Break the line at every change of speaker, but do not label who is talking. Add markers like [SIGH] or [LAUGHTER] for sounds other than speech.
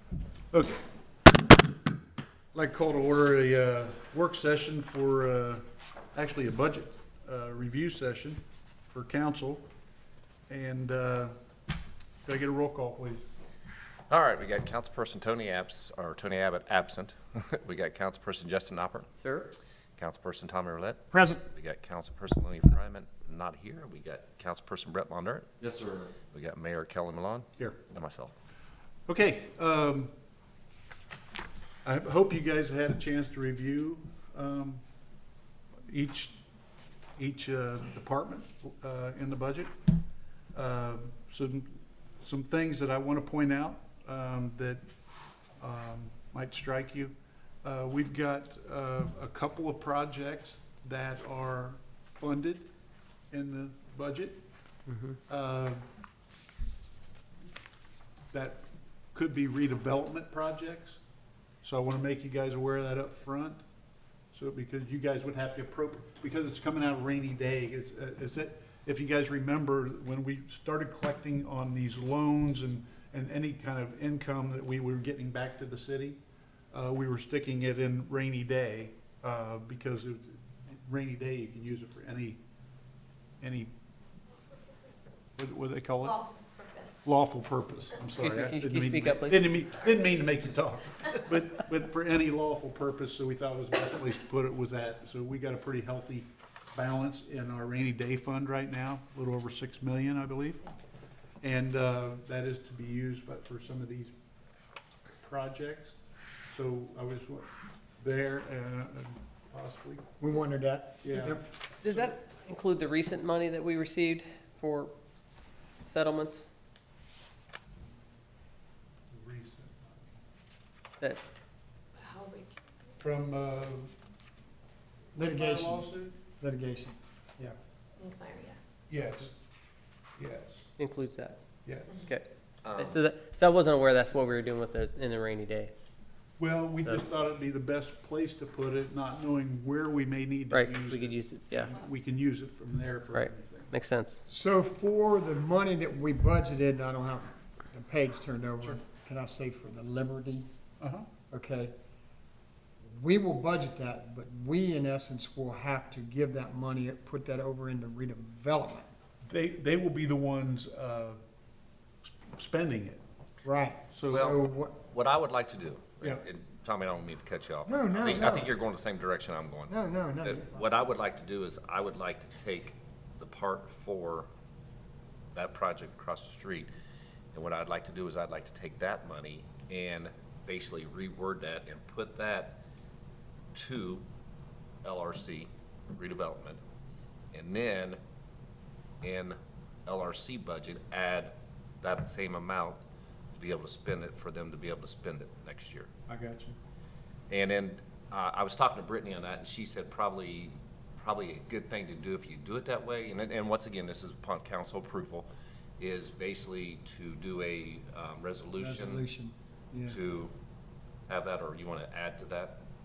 Okay. I'd like to call to order a uh, work session for, uh, actually a budget uh, review session for council. And uh, could I get a roll call, please?
All right, we got Councilperson Tony Abs, or Tony Abbott absent. [LAUGHS] We got Councilperson Justin Opper,
Sir?
Councilperson Tommy Roulette.
Present.
We got Councilperson Lenny Fryman, not here. We got Councilperson Brett Mondurant.
Yes, sir.
We got Mayor Kelly Malone
Here.
and myself.
Okay, um, I hope you guys had a chance to review, um, each, each, uh, department, uh, in the budget. Uh, some, some things that I want to point out, um, that, um, might strike you. Uh, we've got, uh, a couple of projects that are funded in the budget. Uh, that could be redevelopment projects. So I want to make you guys aware of that up front. So because you guys would have to appropriate, because it's coming out of rainy day, is, uh, is it, if you guys remember, when we started collecting on these loans and, and any kind of income that we were getting back to the city, uh, we were sticking it in rainy day, uh, because it- rainy day, you can use it for any, any, what, what do they call it? lawful
Lawful purpose.
purpose. I'm sorry.
Excuse me,
I
can you-
didn't
can you
mean-
speak up, please?
Didn't mean, didn't mean to make you talk, but, but for any lawful purpose, so we thought it was the best place to put it was that. So we got a pretty healthy balance in our rainy day fund right now, a little over six million, I believe. And, uh, that is to be used, but for some of these projects. So I was there, uh, and possibly,
We wondered that.
yeah.
Yep.
Does that include the recent money that we received for settlements?
Recent.
That,
How we-
From, uh.
Litigation,
lawsuit?
litigation.
inquire, yes.
Yes, yes,
includes that.
yes.
Okay.
Um,
So that, so I wasn't aware that's what we were doing with those in the rainy day.
Well, we
So-
just thought it'd be the best place to put it, not knowing where we may need to
Right,
use
we could
it.
use it, yeah,
We can use it from there for
Right.
everything.
makes sense.
So for the money that we budgeted, and I don't have the page turned
Sure.
over, can I say for the Liberty,
Uh-huh,
okay? We will budget that, but we in essence will have to give that money, put that over into redevelopment.
they, they will be the ones, uh, s- spending it,
Right,
so.
Well-
so what,
What I would like to do,
Yeah.
and Tommy, I don't mean to cut you off.
No, no,
I think- I
no.
think you're going the same direction I'm going.
no, no, no.
that
you're fine.
Uh, What I would like to do is, I would like to take the part for that project across the street, and what I'd like to do is, I'd like to take that money and basically reword that and put that to LRC redevelopment, and then in LRC budget, add that same amount to be able to spend it, for them to be able to spend it next year.
I got you.
And then, uh, I was talking to Brittany on that, and she said probably, probably a good thing to do if you do it that way, and, then- and once again, this is upon council approval, is basically to do a, um, resolution
Resolution, yeah.
to have that, or you wanna add to that?